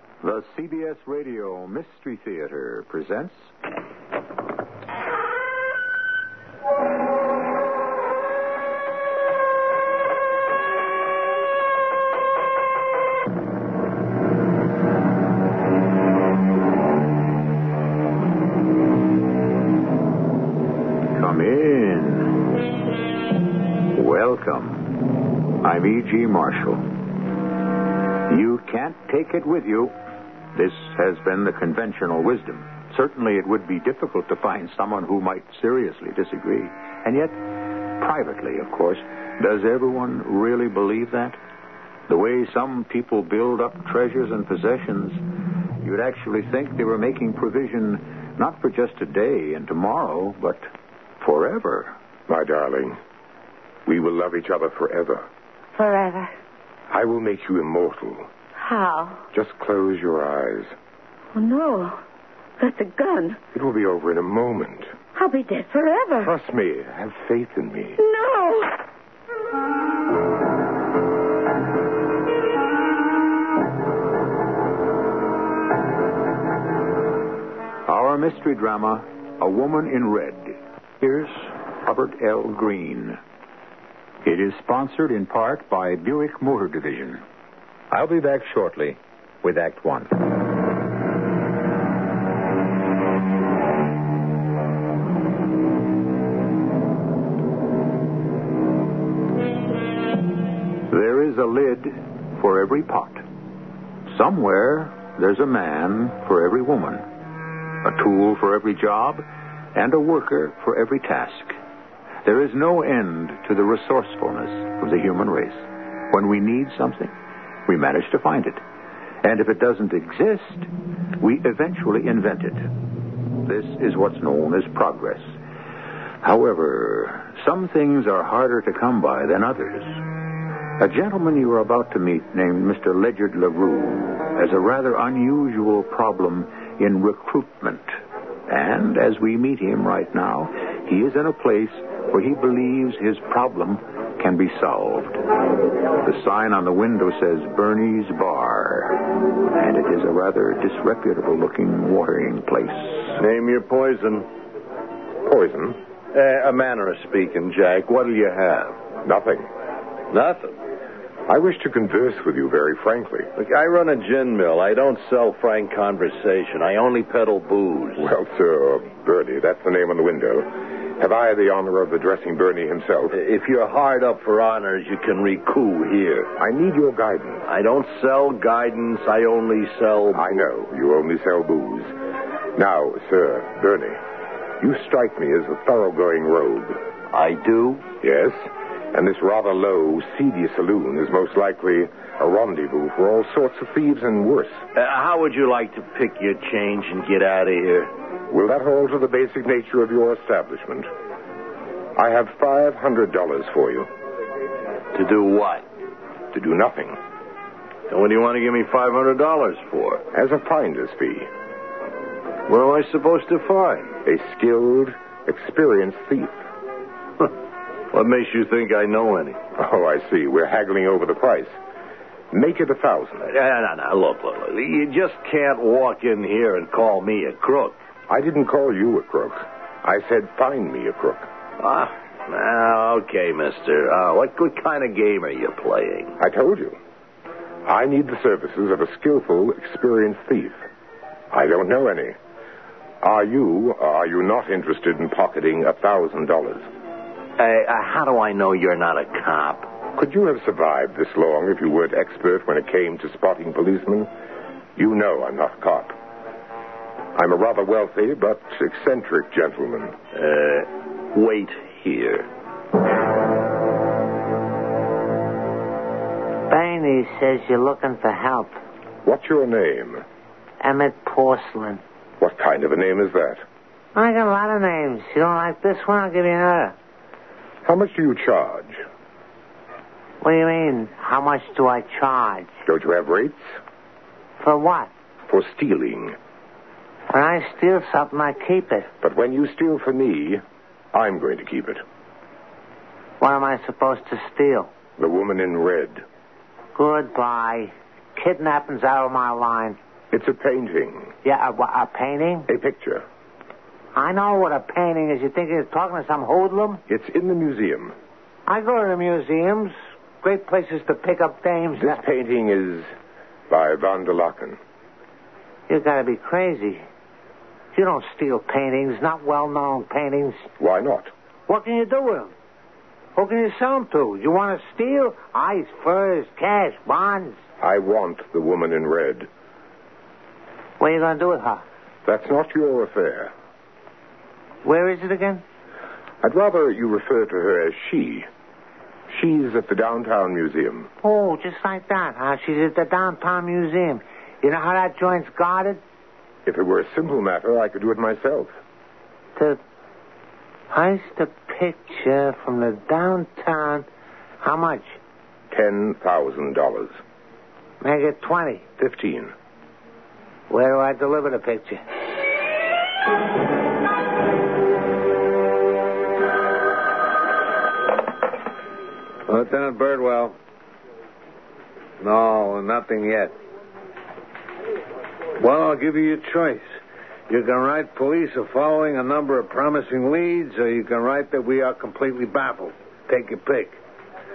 The CBS Radio Mystery Theater presents. Come in. Welcome. I'm E.G. Marshall. You can't take it with you. This has been the conventional wisdom. Certainly, it would be difficult to find someone who might seriously disagree. And yet, privately, of course, does everyone really believe that? The way some people build up treasures and possessions, you'd actually think they were making provision not for just today and tomorrow, but forever. My darling, we will love each other forever. Forever. I will make you immortal. How? Just close your eyes. Oh, no. That's a gun. It will be over in a moment. I'll be dead forever. Trust me. Have faith in me. Oh, No! Our mystery drama, A Woman in Red. Here's Robert L. Green. It is sponsored in part by Buick Motor Division. I'll be back shortly with Act One. There is a lid for every pot. Somewhere there's a man for every woman, a tool for every job, and a worker for every task. There is no end to the resourcefulness of the human race. When we need something, we manage to find it. And if it doesn't exist, we eventually invent it. This is what's known as progress. However, some things are harder to come by than others. A gentleman you are about to meet, named Mr. Ledyard LaRue, has a rather unusual problem in recruitment. And as we meet him right now, he is in a place where he believes his problem can be solved. The sign on the window says Bernie's Bar, and it is a rather disreputable looking watering place. Name your poison. Poison? Uh, a manner of speaking, Jack. What'll you have? Nothing. Nothing. I wish to converse with you very frankly. Look, I run a gin mill. I don't sell frank conversation. I only peddle booze. Well, sir, Bernie, that's the name on the window. Have I the honor of addressing Bernie himself? If you're hard up for honors, you can recoup here. I need your guidance. I don't sell guidance. I only sell. I know. You only sell booze. Now, sir, Bernie, you strike me as a thoroughgoing rogue. I do. Yes, and this rather low, seedy saloon is most likely a rendezvous for all sorts of thieves and worse. Uh, how would you like to pick your change and get out of here? Will that alter the basic nature of your establishment? I have $500 for you To do what? to do nothing And what do you want to give me $500 for? as a finder's fee. What am I supposed to find? A skilled, experienced thief. What makes you think I know any? Oh, I see. We're haggling over the price. Make it a thousand. No, no, no. Look, look, look. You just can't walk in here and call me a crook. I didn't call you a crook. I said, find me a crook. Ah, now, okay, mister. Uh, what, what kind of game are you playing? I told you. I need the services of a skillful, experienced thief. I don't know any. Are you, or are you not interested in pocketing a thousand dollars? Uh, uh, how do I know you're not a cop? Could you have survived this long if you weren't expert when it came to spotting policemen? You know I'm not a cop. I'm a rather wealthy but eccentric gentleman. Uh, wait here. Barney says you're looking for help. What's your name? Emmett Porcelain. What kind of a name is that? I got a lot of names. You don't like this one? I'll give you another. How much do you charge? What do you mean? How much do I charge? Don't you have rates? For what? For stealing. When I steal something, I keep it. But when you steal for me, I'm going to keep it. What am I supposed to steal? The woman in red. Goodbye. Kidnapping's out of my line. It's a painting, Yeah, a, wha- a painting? a picture. I know what a painting is. You think you're talking to some hoodlum? It's in the museum. I go to the museums. Great places to pick up dames. This painting is by Van der Laken. You gotta be crazy. You don't steal paintings, not well known paintings. Why not? What can you do with them? Who can you sell them to? You want to steal? Ice, furs, cash, bonds. I want the woman in red. What are you going to do with her? That's not your affair. Where is it again? I'd rather you refer to her as she. She's at the downtown museum. Oh, just like that, huh? She's at the downtown museum. You know how that joint's guarded? If it were a simple matter, I could do it myself. To heist a picture from the downtown. How much? Ten thousand dollars. Make it 20. Fifteen. Where do I deliver the picture? Lieutenant Birdwell. No, nothing yet. Well, I'll give you your choice. You can write police are following a number of promising leads, or you can write that we are completely baffled. Take your pick.